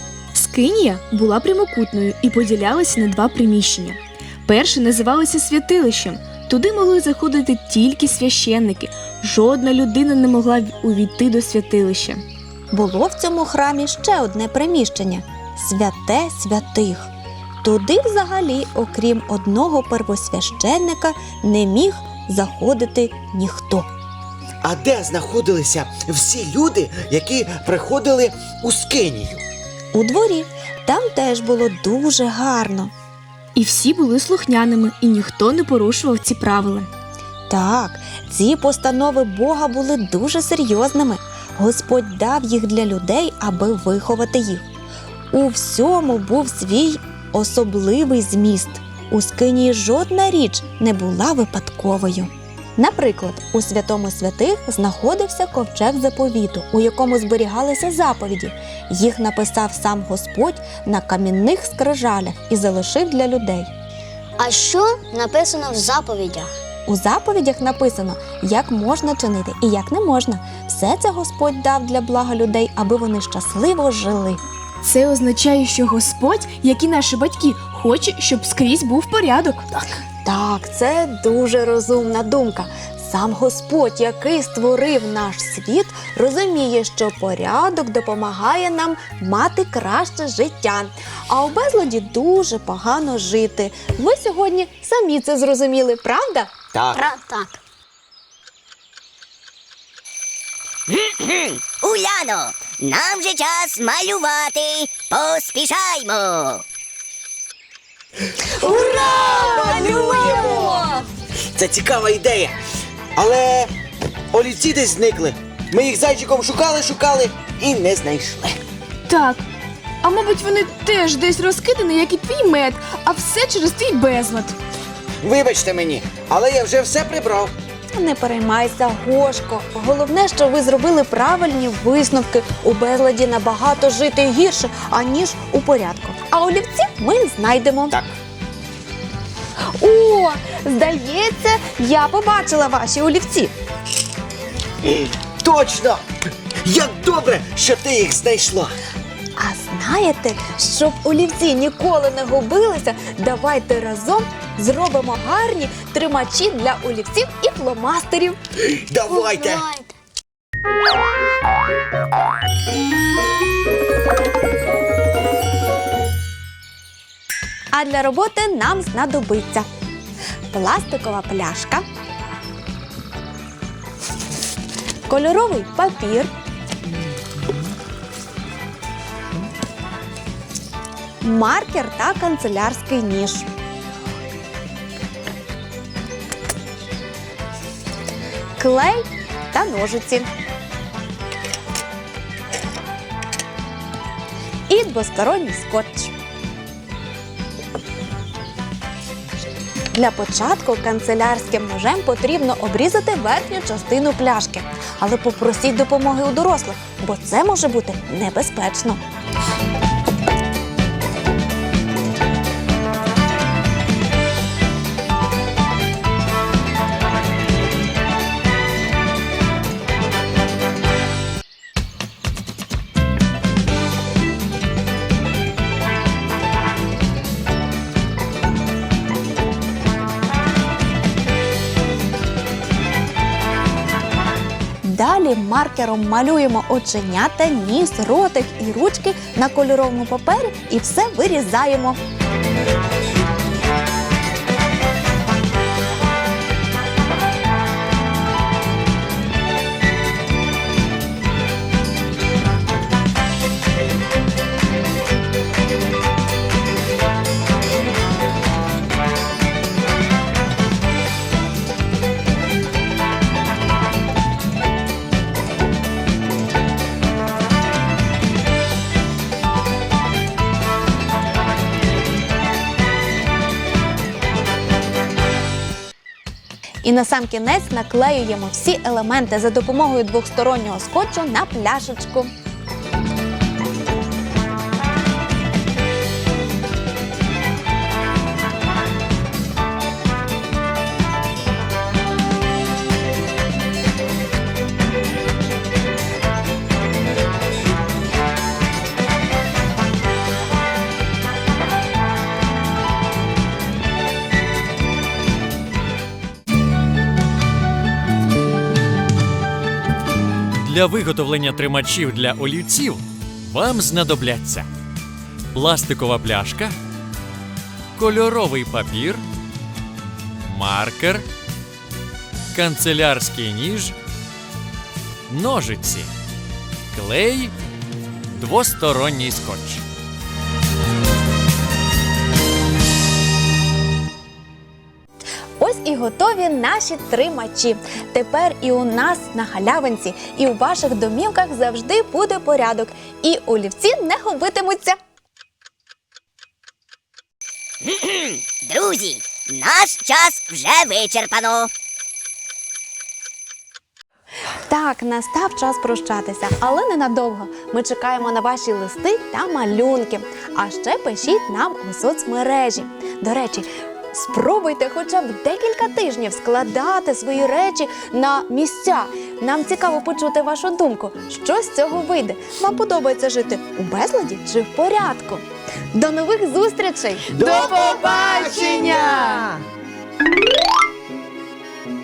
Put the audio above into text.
Скинія була прямокутною і поділялася на два приміщення. Перше називалося святилищем. Туди могли заходити тільки священники. Жодна людина не могла увійти до святилища. Було в цьому храмі ще одне приміщення святе святих. Туди взагалі, окрім одного первосвященника, не міг заходити ніхто. А де знаходилися всі люди, які приходили у Скинію? У дворі там теж було дуже гарно. І всі були слухняними, і ніхто не порушував ці правила. Так, ці постанови Бога були дуже серйозними. Господь дав їх для людей, аби виховати їх. У всьому був свій особливий зміст. У скині жодна річ не була випадковою. Наприклад, у святому святих знаходився ковчег заповіту, у якому зберігалися заповіді. Їх написав сам Господь на камінних скрижалях і залишив для людей. А що написано в заповідях? У заповідях написано, як можна чинити і як не можна. Все це Господь дав для блага людей, аби вони щасливо жили. Це означає, що Господь, як і наші батьки, хоче, щоб скрізь був порядок. Так, це дуже розумна думка. Сам Господь, який створив наш світ, розуміє, що порядок допомагає нам мати краще життя. А у безладі дуже погано жити. Ви сьогодні самі це зрозуміли, правда? Так. Ра, так. Уляно, нам же час малювати. Поспішаймо. Малюємо! Це цікава ідея. Але олівці десь зникли. Ми їх зайчиком шукали, шукали і не знайшли. Так. А мабуть, вони теж десь розкидані, як і твій мед, а все через твій безлад. Вибачте мені, але я вже все прибрав. Не переймайся, Гошко. Головне, що ви зробили правильні висновки. У безладі набагато жити гірше, аніж у порядку. А олівці ми знайдемо. Так. О, здається, я побачила ваші олівці. Точно! Як добре, що ти їх знайшла. А знаєте, щоб олівці ніколи не губилися, давайте разом зробимо гарні тримачі для олівців і фломастерів. Давайте! А для роботи нам знадобиться пластикова пляшка, кольоровий папір, маркер та канцелярський ніж. Клей та ножиці. І двосторонній скотч. Для початку канцелярським ножем потрібно обрізати верхню частину пляшки, але попросіть допомоги у дорослих, бо це може бути небезпечно. Далі маркером малюємо оченята, ніс, ротик і ручки на кольоровому папері і все вирізаємо. І на сам кінець наклеюємо всі елементи за допомогою двохстороннього скотчу на пляшечку. Для виготовлення тримачів для олівців вам знадобляться пластикова пляшка, кольоровий папір, маркер, канцелярський ніж, ножиці, клей, двосторонній скотч. Готові наші тримачі. Тепер і у нас на халявинці, і у ваших домівках завжди буде порядок, і олівці не губитимуться. Друзі, наш час вже вичерпано. Так, настав час прощатися, але ненадовго. Ми чекаємо на ваші листи та малюнки. А ще пишіть нам у соцмережі. До речі, спробуйте хоча б декілька тижнів складати свої речі на місця. Нам цікаво почути вашу думку. Що з цього вийде? Вам подобається жити у безладі чи в порядку? До нових зустрічей! До побачення!